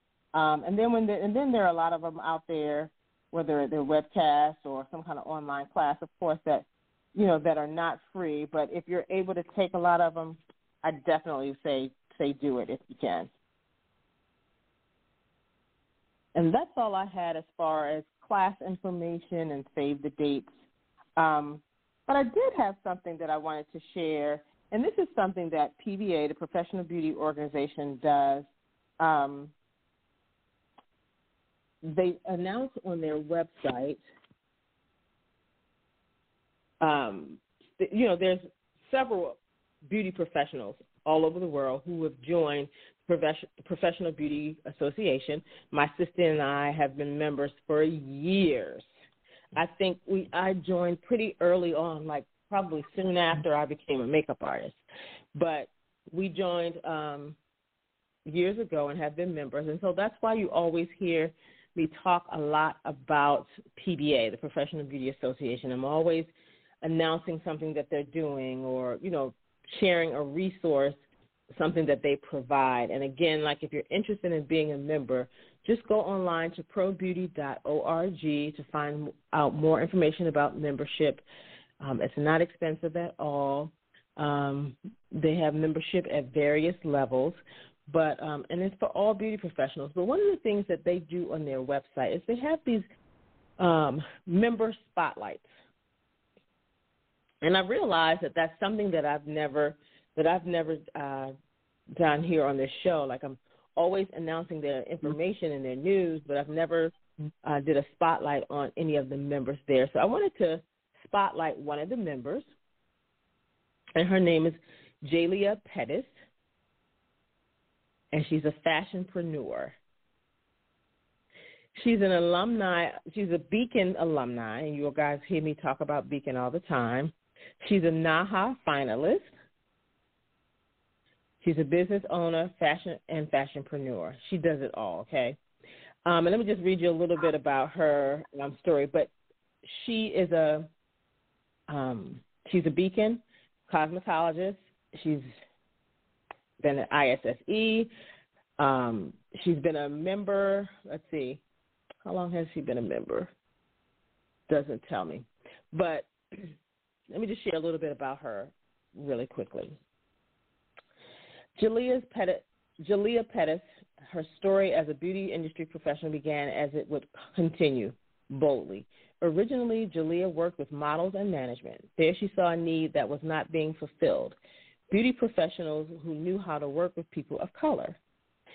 Um, and then when the, and then there are a lot of them out there, whether they're webcasts or some kind of online class, of course that you know that are not free. But if you're able to take a lot of them, I definitely say say do it if you can. And that's all I had as far as class information and save the dates. Um, but I did have something that I wanted to share and this is something that PBA, the Professional Beauty Organization, does. Um, they announce on their website, um, you know, there's several beauty professionals all over the world who have joined the Professional Beauty Association. My sister and I have been members for years. I think we I joined pretty early on, like probably soon after I became a makeup artist. But we joined um, years ago and have been members, and so that's why you always hear me talk a lot about PBA, the Professional Beauty Association. I'm always announcing something that they're doing or, you know, sharing a resource, something that they provide. And again, like if you're interested in being a member, just go online to probeauty.org to find out more information about membership. Um, it's not expensive at all. Um, they have membership at various levels, but um, and it's for all beauty professionals. But one of the things that they do on their website is they have these um, member spotlights, and I realized that that's something that I've never that I've never uh, done here on this show. Like I'm always announcing their information and their news, but I've never uh, did a spotlight on any of the members there. So I wanted to spotlight one of the members, and her name is Jalia Pettis and she's a fashionpreneur. She's an alumni. She's a Beacon alumni, and you guys hear me talk about Beacon all the time. She's a NAHA finalist. She's a business owner, fashion and fashionpreneur. She does it all. Okay, um, and let me just read you a little bit about her um, story. But she is a um, she's a Beacon cosmetologist. She's been at ISSE. Um, she's been a member. Let's see, how long has she been a member? Doesn't tell me, but let me just share a little bit about her really quickly. Julia's Pettis, Julia Pettis, her story as a beauty industry professional began as it would continue boldly. Originally, Julia worked with models and management. There she saw a need that was not being fulfilled beauty professionals who knew how to work with people of color.